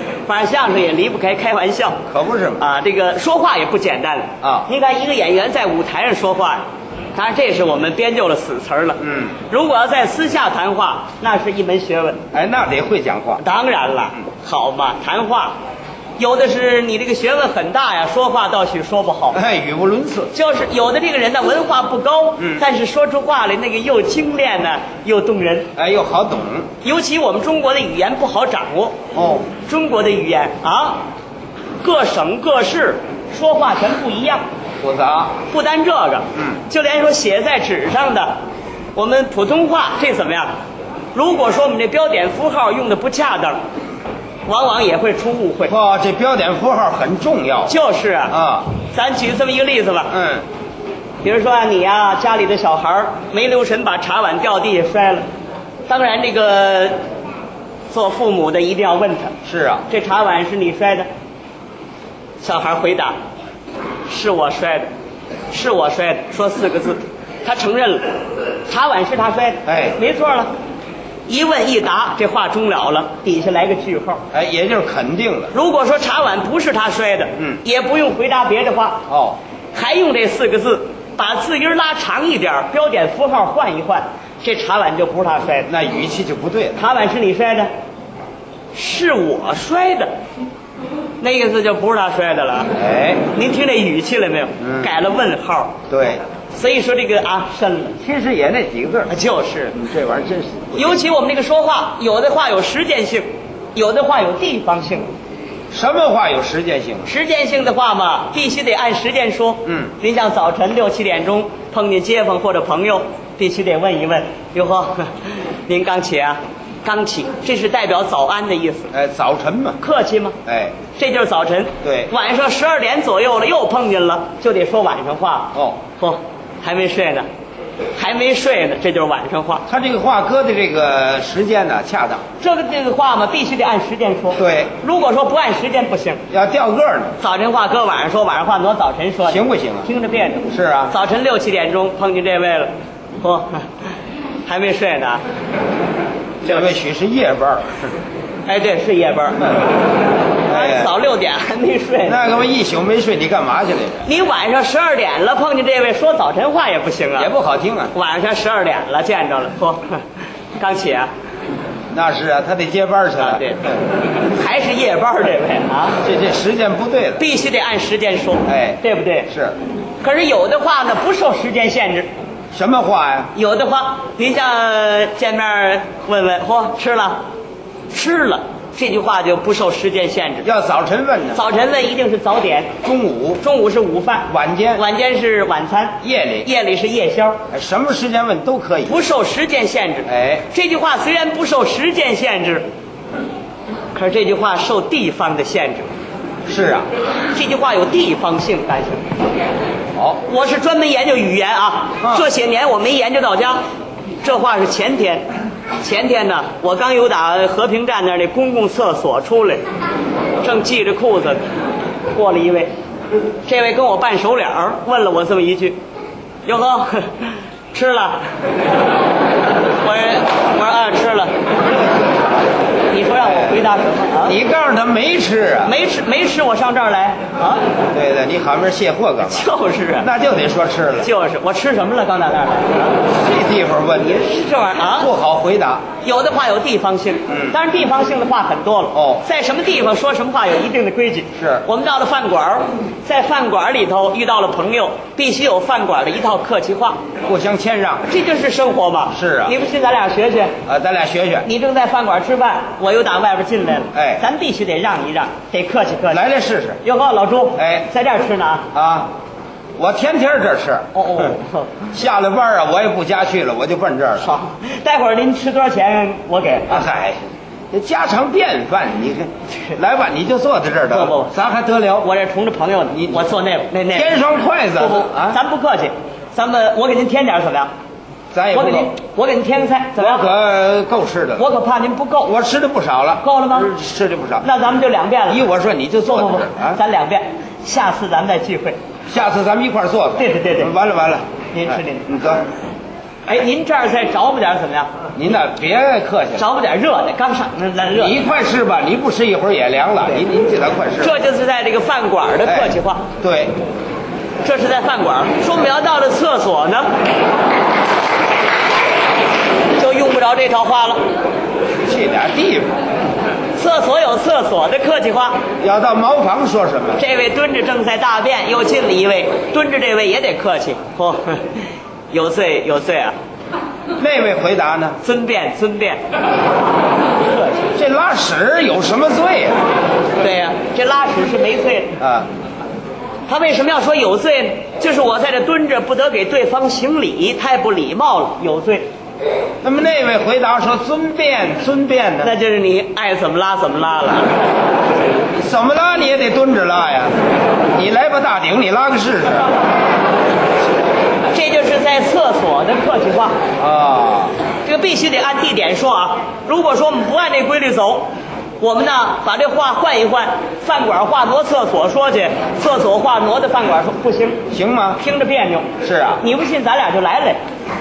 反正相声也离不开开玩笑可不是嘛。啊，这个说话也不简单了啊你看一个演员在舞台上说话，当然这是我们编就了死词儿了。嗯，如果要在私下谈话，那是一门学问。哎，那得会讲话。当然了嗯，好嘛，谈话，有的是你这个学问很大呀，说话倒许说不好。哎，语无伦次。就是有的这个人呢，文化不高，嗯但是说出话来那个又精炼呢，又动人。哎，又好懂。尤其我们中国的语言不好掌握，哦，中国的语言啊，各省各市说话全不一样。复杂。不单这个，嗯就连说写在纸上的，我们普通话这怎么样？如果说我们这标点符号用的不恰当，往往也会出误会。哇，这标点符号很重要。就是啊，啊，咱举这么一个例子吧，嗯，比如说啊，你呀、家里的小孩儿没留神把茶碗掉地下摔了，当然这个做父母的一定要问他，是啊。这茶碗是你摔的？小孩回答：“是我摔的，是我摔的。”说四个字，他承认了，茶碗是他摔的，哎没错了。一问一答，这话终了了，底下来个句号。哎，也就是肯定了。如果说茶碗不是他摔的，嗯也不用回答别的话，哦，还用这四个字，把字音儿拉长一点儿，标点符号换一换，这茶碗就不是他摔的。那语气就不对了。茶碗是你摔的？是我摔的，那意思就不是他摔的了。哎，您听这语气了没有？嗯改了问号，对，所以说这个啊深了，其实也那几个字儿。啊就是。你这玩意儿真是。尤其我们这个说话，有的话有时间性，有的话有地方性。什么话有时间性？时间性的话嘛，必须得按时间说。嗯您像早晨六七点钟碰见街坊或者朋友，必须得问一问：“哟呵， 您刚起啊？”刚起，这是代表早安的意思，哎，早晨嘛。客气吗？哎，这就是早晨。对晚上十二点左右了，又碰见了，就得说晚上话。哦，嚯、还没睡呢，还没睡呢，这就是晚上话。他这个话搁的这个时间呢恰当，这个这个话嘛，必须得按时间说。对如果说不按时间不行。要掉个儿呢，早晨话搁晚上说，晚上话挪早晨说，行不行啊？听着别扭。是啊，早晨六七点钟碰见这位了，嚯、还没睡呢。这位许是夜班儿，哎，对，是夜班儿，哎呀早六点还没睡呢。那个嘛一宿没睡，你干嘛去了？你晚上十二点了碰见这位说早晨话也不行啊，也不好听啊。晚上十二点了，见着了，嚯，刚起啊，那是啊，他得接班儿去啊了。对，还是夜班儿这位啊，这这时间不对了。必须得按时间说，哎对不对？是，可是有的话呢，不受时间限制，什么话呀？有的话，您像呃见面问问，嚯，吃了，吃了，这句话就不受时间限制。要早晨问呢，早晨问一定是早点，中午、中午是午饭，晚间、晚间是晚餐，夜里，夜里是夜宵，哎什么时间问都可以。不受时间限制。哎，这句话虽然不受时间限制，可是这句话受地方的限制。是啊，这句话有地方性感情。好，我是专门研究语言啊，啊这些年我没研究到家。这话是前天，前天呢，我刚由打和平站那儿那公共厕所出来，正系着裤子，过了一位，这位跟我扮熟脸儿，问了我这么一句：“哟呵， 吃了？”我说：“我说啊，吃了。”你说让我回答什么啊？你告诉他没吃啊？没吃没吃，我上这儿来啊？对的，你喊门卸货干嘛？ 就是啊，那就得说吃了。就是我吃什么了？刚打那儿来，这地方问您是这玩意儿啊不？好回答。有的话有地方性，嗯当然地方性的话很多了。哦在什么地方说什么话有一定的规矩。是我们到了饭馆儿，在饭馆儿里头遇到了朋友，必须有饭馆儿的一套客气话，互相谦让这就是生活嘛。是啊你不信咱俩学学？啊，咱俩学学。你正在饭馆儿吃饭，我又打外边进来了，哎咱必须得让一让，得客气客气。来来试试哟呵，老朱，哎在这儿吃呢啊。啊！我天天这吃。哦哦。下了班啊，我也不家去了，我就奔这儿了。 好，待会儿您吃多少钱我给。啊嗨，这家常便饭，你 看，来吧，你就坐在这儿得了。不不不咱还得了？我这同着朋友呢，你我坐那边那那添双筷子不不啊，咱不客气，咱们我给您添点儿怎么样？咱也我哎不给您够，我给您添个菜怎么样？可够吃的了。我可怕您不够，我吃的不少了，嗯够了吗？吃的不少。那咱们就两遍了。依我说，你就不坐不在不这儿啊。咱两遍，下次咱们再聚会。下次咱们一块儿坐坐。嗯对对对对完了完了，您吃哎您的你得。哎，您这儿再着吧点儿怎么样？您呢别客气嗯了，着吧点儿热的，刚上那那热的。你快吃吧，你不吃一会儿也凉了。您您尽量快吃。这就是在这个饭馆的客气话，哎对，哎这是在饭馆。说我们要到了厕所呢，就用不着这套话了。这点地方，厕所有厕所的客气话。要到茅房说什么？这位蹲着正在大便，又进了一位，蹲着这位也得客气。嚯、有罪有罪啊！那位回答呢？尊便尊便，这拉屎有什么罪啊？对呀、这拉屎是没罪的。啊，他为什么要说有罪呢？就是我在这蹲着，不得给对方行礼，太不礼貌了，有罪。那么那位回答说尊便尊便那呢？就是你爱怎么拉怎么拉了。怎么拉你也得蹲着拉呀。你来吧大顶，你拉个试试。这就是在厕所的客气话，啊，这个必须得按地点说啊。如果说我们不按这规律走，我们呢把这话换一换，饭馆话挪厕所说去，厕所话挪到饭馆说，不行，行吗？听着别扭。是啊，你不信，咱俩就来来。